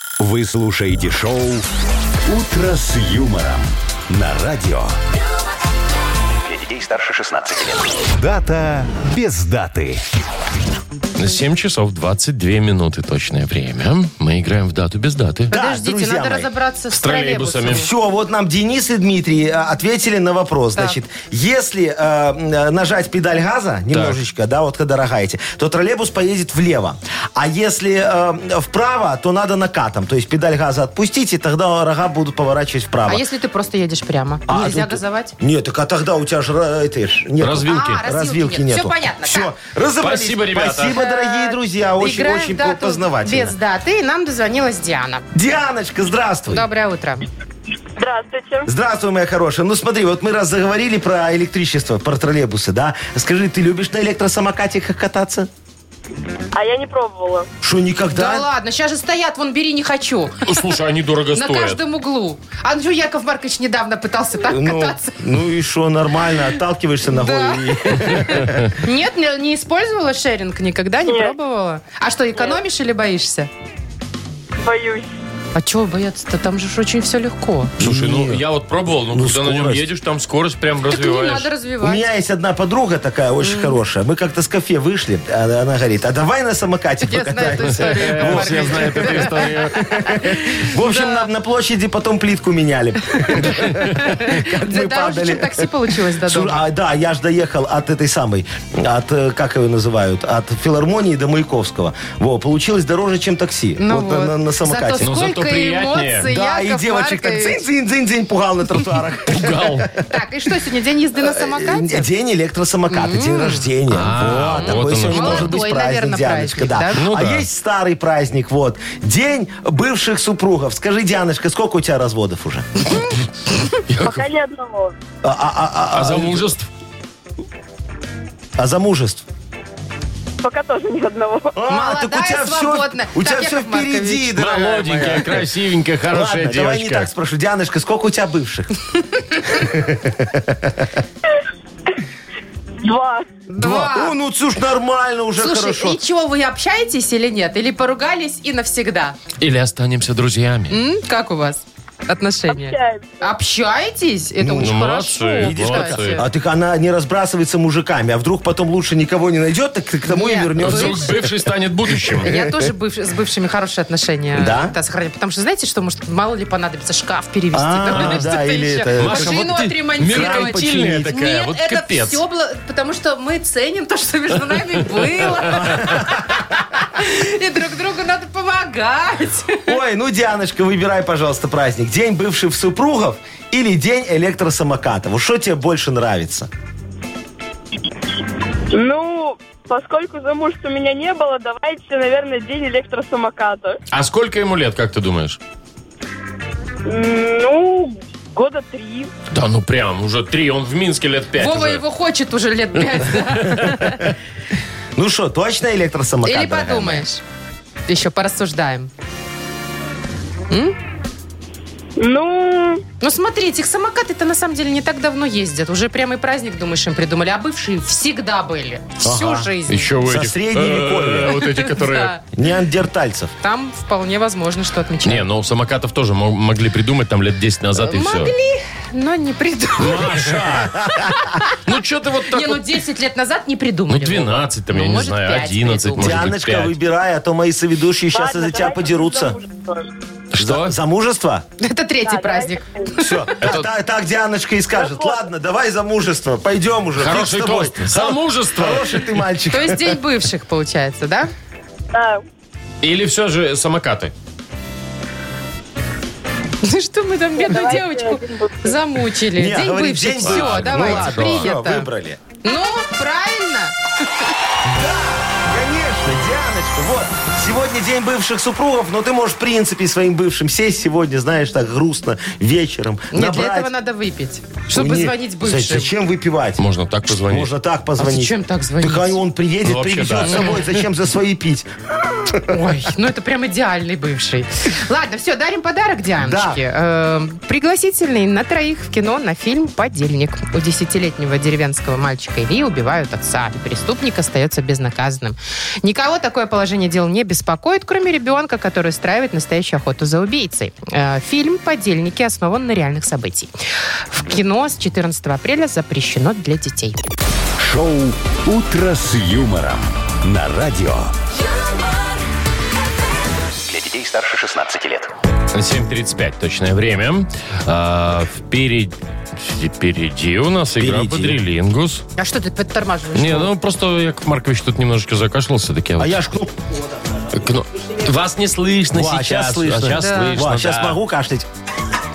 Вы слушаете шоу «Утро с юмором» на радио. Для детей старше 16 лет. Дата без даты. 7 часов 22 минуты точное время. Мы играем в дату без даты. Да, Подождите, друзья надо мои. разобраться с, С троллейбусами. Все, вот нам Денис и Дмитрий а, ответили на вопрос. Значит, если э, м, нажать педаль газа немножечко, да, вот когда рогаете, то троллейбус поедет влево. А если э, вправо, то надо накатом. То есть педаль газа отпустите, тогда рога будут поворачивать вправо. А если ты просто едешь прямо? А, Нельзя тут- газовать? Нет, так а тогда у тебя же э, этой ж нету. Развилки. А, Развилки нет. нету. Все понятно. Все, так. разобрались. Спасибо, ребята. Спасибо, дорогие друзья. Э, играем в Очень-очень дату познавательно. Без даты. И нам дозвонилась Диана. Дианочка, здравствуй. Доброе утро. Здравствуйте. Здравствуй, моя хорошая. Ну смотри, вот мы раз заговорили про электричество, про троллейбусы, да? Скажи, ты любишь на электросамокатиках кататься? А я не пробовала. Что, Да? никогда? ладно, сейчас же стоят, вон бери, не хочу. Ну, Слушай, они дорого На стоят. каждом углу. Андрю Яков Маркович недавно пытался так ну, кататься. ну и что, нормально, отталкиваешься ногой. Да. и- Нет, не, не использовала шеринг никогда, не Нет. пробовала? А что, экономишь или боишься? Боюсь. А чего бояться-то? Там же ж очень все легко. Слушай, ну Нет. я вот пробовал, но Ну, когда на нем скорость. едешь, там скорость прям Так ну, развиваешь. надо У развивать. меня есть одна подруга такая, очень хорошая. Мы как-то с кафе вышли, а она говорит, а давай на самокате Я знаю эту покатаемся. историю. Яков Вот, я Маркович. знаю эту историю. В общем, на, на площади потом плитку меняли. Как Да мы Дороже, чем падали. такси получилось до Слушай, дома. а, да, я же доехал от этой самой, от, э, как ее называют, от филармонии до Маяковского. Во, получилось дороже, чем такси. Ну вот, на- вот. На, на самокате. Зато Ну, зато сколько приятнее. эмоций, да, и Яков девочек так Маркович. дзинь-дзинь-дзинь-дзинь пугал на тротуарах. Пугал. Так, и что сегодня, день езды на самокате? Э, День электрросамоката, день рождения. А, Вот, вот такой оно сегодня что. может быть Молодой, праздник, наверное, Дианочка, праздник, да. да? Ну А да. есть старый праздник, вот. День бывших супругов. Скажи, Дианочка, сколько у тебя разводов уже? Пока ни одного. А- а- а- А замужеств? а- А замужеств? Пока тоже ни одного. А, так у Молодая, тебя всё- свободная. У Так, тебя все Яков Маркович. впереди, дорогая моя. Молоденькая, красивенькая, хорошая Ладно, давай не так девочка. спрошу. Дианочка, сколько у тебя бывших? Два. Два. О, ну, слушай, нормально уже, Слушай, хорошо. и чего, вы общаетесь или нет? Или поругались и навсегда? Или останемся друзьями. М? Как у вас отношения? Общаемся. Общаетесь? Это Ну, очень молодцы, хорошо. видишь, кстати. молодцы. А так она не разбрасывается мужиками, а вдруг потом лучше никого не найдет, так к тому и Нет, ну вернется. Вдруг бывший станет будущим. Я тоже быв- с бывшими хорошие отношения Да? сохраняю. Потому что знаете, что может мало ли понадобится шкаф перевести, А, там, да, что-то или еще. это- Маша, машину вот ты отремонтировать. меркантильная Нет, такая, Нет, вот это капец. все было, потому что мы ценим то, что между нами было. И друг другу надо помогать. Ой, ну, Дианочка, выбирай, пожалуйста, праздник. День бывших супругов или день электросамоката? Вот что тебе больше нравится? Ну, поскольку замужества у меня не было, давайте, наверное, день электросамоката. А сколько ему лет, как ты думаешь? М, Ну, года три. Да ну прям, уже три, он в Минске лет пять Вова уже. его хочет уже лет пять. да. Ну что, точно электросамокат? Или дорогая моя? подумаешь. Еще порассуждаем. Ну, Ну, смотрите, их самокаты-то на самом деле не так давно ездят. Уже прямо и праздник, думаешь, им придумали. А бывшие всегда были. Всю Ага. жизнь. Еще у Со этих... средневековья. э, Вот эти, которые... Да. Неандертальцев. Там вполне возможно, что отмечают. Не, ну самокатов тоже мо- могли придумать там лет 10 назад и все. Могли, но не придумали. Маша! Ну, что ты вот так Не, ну вот... 10 лет назад не Ну, придумали. Вова. 12, там, Ну, я не может, знаю, пять 11, придумали. может быть, Дианочка, 5. выбирай, а то мои соведущие сейчас Ладно, из-за тебя давайте подерутся. замужество. Что? За- Замужество? Это третий Да, праздник. давайте. Все, так, так Дианочка и скажет. Ладно, давай замужество, пойдем уже. фиг с Хороший тобой. тост. Замужество. Хороший ты мальчик. То есть день бывших, получается, да? Да. Или все же самокаты? Ну Что мы там бедную давайте девочку один бывший. замучили? Не, День говорит, бывших. день Все, бывших. Ну, давайте, ладно, всё, принято. выбрали. Ну, правильно. Конечно, Дианочка, вот. Сегодня день бывших супругов, но ты можешь, в принципе, своим бывшим сесть сегодня, знаешь, так грустно, вечером. Нет, набрать. для этого надо выпить, чтобы Не, звонить за- бывшим. Зачем выпивать? Можно так позвонить. Можно так позвонить. А зачем так звонить? Так а он приедет, Ну, вообще, привезет да. с собой, зачем за свои пить? Ой, ну это прям идеальный бывший. Ладно, все, дарим подарок Дианочке. Эм, пригласительный на троих в кино на фильм «Подельник». У десятилетнего деревенского мальчика Ильи убивают отца, и преступник остается безнаказанным. Никого такое положение дел не беспокоит, кроме ребенка, который устраивает настоящую охоту за убийцей. Э, фильм «Подельники» основан на реальных событиях. В кино с 14 апреля запрещено для детей. Шоу «Утро с юмором» на радио. Для детей старше 16 лет. 7.35 точное время. А, вперед- Впереди у нас игра Впереди. Бодрилингус. А что ты подтормаживаешь? Не, ну просто Яков Маркович тут немножечко закашлялся, так я А вот я ж ну, Кно- Вас не слышно Во, сейчас. щас слышно. сейчас Да. а слышно, да. сейчас могу кашлять.